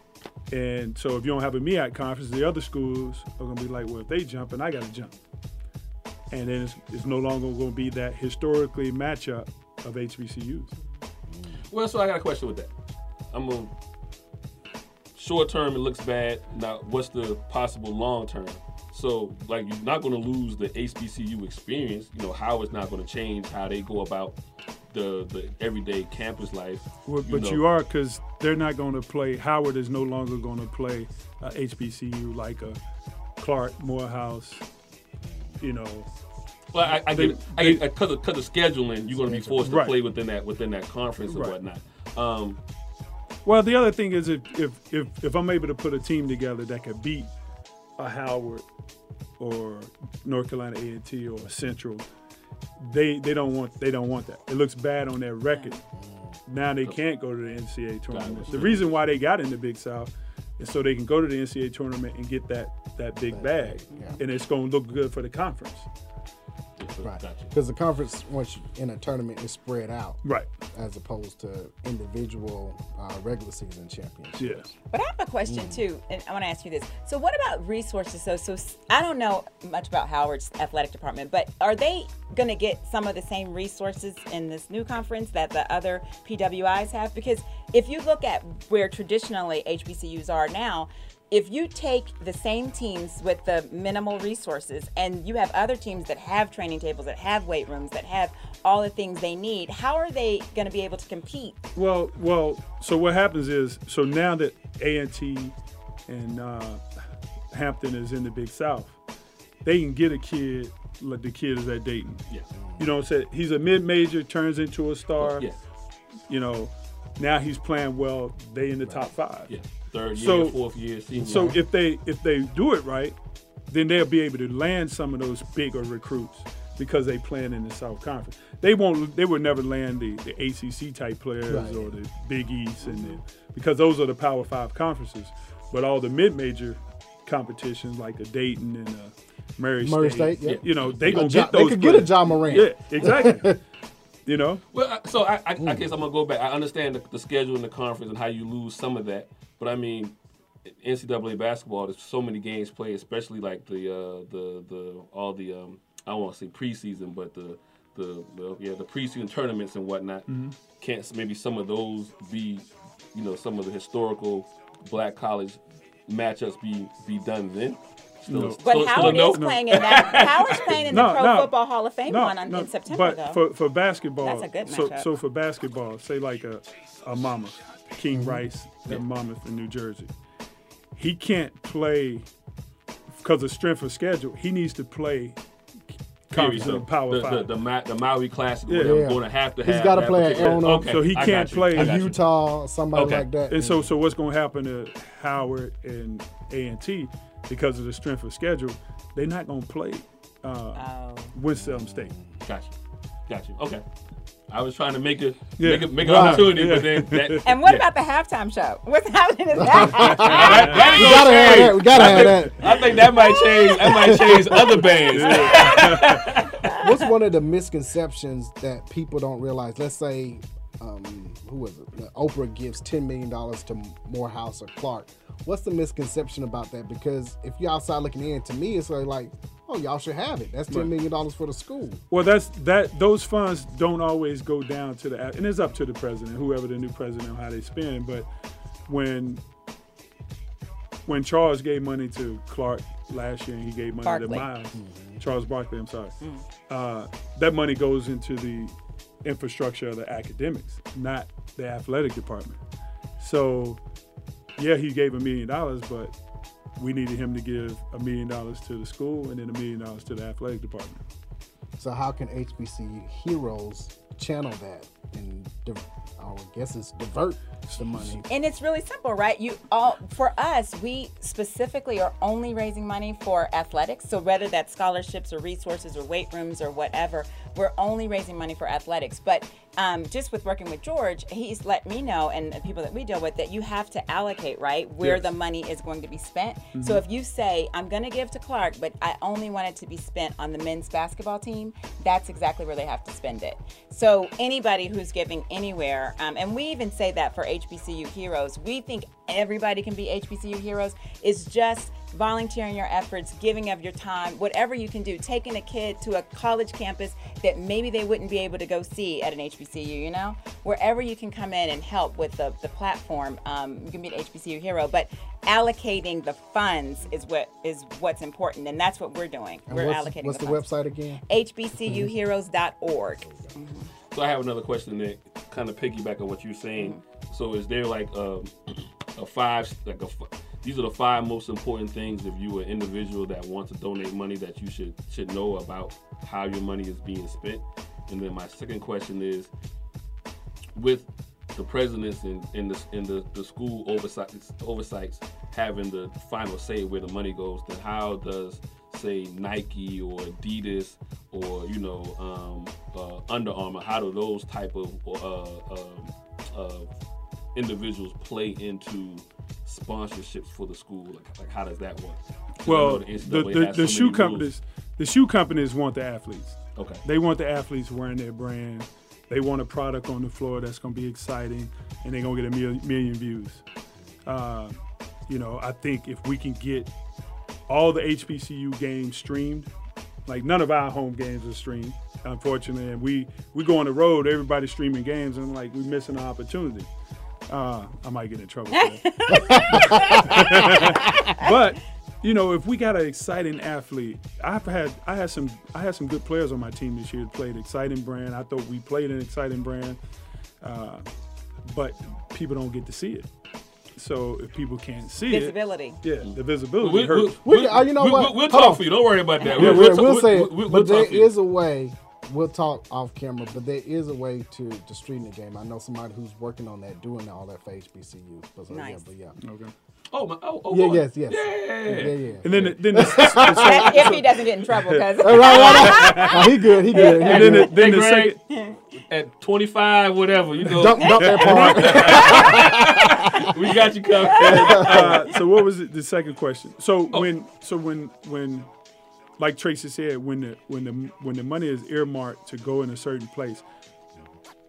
And so if you don't have a MEAC conference, the other schools are going to be like, well, if they jump, and I got to jump. And then it's, it's no longer going to be that historically matchup of HBCUs. Well, so I got a question with that. I'm gonna short term it looks bad. Now, what's the possible long term? So, like, you're not going to lose the HBCU experience. You know, how it's not going to change how they go about the the everyday campus life. Well, but know. you are because they're not going to play. Howard is no longer going to play a HBCU like a Clark, Morehouse, you know. Well, I, I they- get I they- get because of, 'cause of scheduling, you're going to be forced to Right. play within that within that conference and Right. whatnot. Um, Well, the other thing is if, if if if I'm able to put a team together that could beat a Howard or North Carolina A and T or Central, they they don't want they don't want that. It looks bad on their record. Now they can't go to the NCAA tournament. The reason why they got in the Big South is so they can go to the NCAA tournament and get that that big bag, and it's going to look good for the conference. Right. Because the conference, once you in a tournament, is spread out. Right. As opposed to individual uh, regular season championships. Yeah. But I have a question Mm. too, and I want to ask you this. So, what about resources? So, so I don't know much about Howard's athletic department, but are they going to get some of the same resources in this new conference that the other PWIs have? Because if you look at where traditionally HBCUs are now, if you take the same teams with the minimal resources and you have other teams that have training tables, that have weight rooms, that have all the things they need, how are they going to be able to compete? Well, well. So what happens is, so now that A and T and uh, Hampton is in the Big South, they can get a kid like the kid is at Dayton. Yeah. You know, what I'm saying he's a mid-major, turns into a star. Yeah. You know, now he's playing well. They in the top five. Yeah. Third year, So- fourth year, senior. So year. if they if they do it right, then they'll be able to land some of those bigger recruits because they playing in the South Conference. They won't. They would never land the, the ACC type players Right. or the Big East and the, because those are the Power Five conferences. But all the mid major competitions like the Dayton and uh, Murray, Murray State, yeah. you know they A gonna Ja- get they those. could get a players. Ja Morant. Yeah, exactly. you know. Well, so I, I, I guess I'm gonna go back. I understand the, the schedule in the conference and how you lose some of that, but I mean, NCAA basketball. There's so many games played, especially like the uh, the the all the um, I don't want to say preseason, but the, the the yeah the preseason tournaments and whatnot. Mhm. Can't maybe some of those be, you know, some of the historical black college matchups be be done then. Still- No. But still a Howard no? is playing in that. Howard's playing in the No, Pro no. Football Hall of Fame No, one on, no, in September, but though. for for basketball, That's a good so matchup. so for basketball, say like a a Monmouth, King Mm-hmm. Rice at Monmouth in New Jersey, he can't play because of strength of schedule. He needs to play conference Period. in Power the, Five. The, the, Ma- the Maui Classic, Yeah. whatever, Yeah. going to have to He's have. gotta play at Arizona. Okay, so he I can't play I. Utah, somebody Okay. like that. And so, so what's going to happen to Howard and A and T because of the strength of schedule? They're not going to play uh, Oh. Winston State. Gotcha. Gotcha. Okay. I was trying to make a Yeah. make, a, make an Right. opportunity, Yeah. but then that. and what yeah. about the halftime show? What's happening in that? That- that We gotta have that. We gotta I have think, I think that might change. That might change other bands. What's one of the misconceptions that people don't realize? Let's say, um, who was it? Oprah gives ten million dollars to Morehouse or Clark. What's the misconception about that? Because if you're outside looking in, to me, it's like, like, oh, y'all should have it. That's ten Right. million dollars for the school. Well, that's that. Those funds don't always go down to the, and it's up to the president, whoever the new president, how they spend. But when when Charles gave money to Clark last year, and he gave money Barkley. to Miles, Charles Barkley. I'm sorry. Uh, that money goes into the infrastructure of the academics, not the athletic department. So, yeah, he gave a million dollars, but we needed him to give a million dollars to the school and then a million dollars to the athletic department. So how can HBCU heroes channel that and, I guess it's divert the money? And it's really simple, right? You all for us, we specifically are only raising money for athletics. So whether that's scholarships or resources or weight rooms or whatever, we're only raising money for athletics. But um, just with working with George, he's let me know and the people that we deal with that you have to allocate right where Yes. the money is going to be spent. Mhm. So if you say I'm going to give to Clark, but I only want it to be spent on the men's basketball team, that's exactly where they have to spend it. So anybody who's giving anywhere, um, and we even say that for HBCU heroes, we think everybody can be HBCU heroes. Is just volunteering your efforts, giving of your time, whatever you can do, taking a kid to a college campus that maybe they wouldn't be able to go see at an HBCU, you know? Wherever you can come in and help with the, the platform, um, you can be an HBCU hero, but allocating the funds is what is what's important, and that's what we're doing. And we're what's, allocating what's the, funds. website again? HBCUheroes.org. So I have another question that kind of piggyback on what you're saying. So is there like um, a five, like a, f- these are the five most important things if you're an individual that wants to donate money that you should should know about how your money is being spent. And then my second question is, with the presidents and, and the and the, the school oversights oversights having the final say where the money goes, then how does say Nike or Adidas or you know um, uh, Under Armour, how do those type of uh, um, uh, individuals play into sponsorships for the school? Like, like how does that work? Well, the, NCAA the, the so shoe rules. companies, the shoe companies want the athletes. Okay. They want the athletes wearing their brand. They want a product on the floor that's going to be exciting, and they're going to get a million, million views. Uh, you know, I think if we can get all the HBCU games streamed, like none of our home games are streamed, unfortunately, and we we go on the road, everybody's streaming games, and like we're missing an opportunity. Uh, I might get in trouble. For that. but you know, if we got an exciting athlete, I've had I had some I had some good players on my team this year that played exciting brand. I thought we played an exciting brand, uh, but people don't get to see it. So if people can't see Visibility. it, yeah, the visibility We- hurts. We, uh, you know we- what? We'll, Hold talk on. for you. Don't worry about that. Yeah, We'll, we'll, we'll, say, we'll, we'll but there talk for you. is a way. We'll talk off camera, but there is a way to to stream the game. I know somebody who's working on that, doing all that for HBCUs. But so, yeah, Nice. but yeah. Okay. Oh, my, oh, oh yeah, boy. yes, yes. Yeah. yeah, yeah. And then, the, then the, That- if he doesn't get in trouble, because right, right, right. Oh, he good, he good. He and then the, then Hey, the Greg, second, at 25, whatever, you know. Dump, dump that part. we got you covered. uh, so what was it, the second question? So Oh. when so when when like Tracy said, when the when the when the money is earmarked to go in a certain place,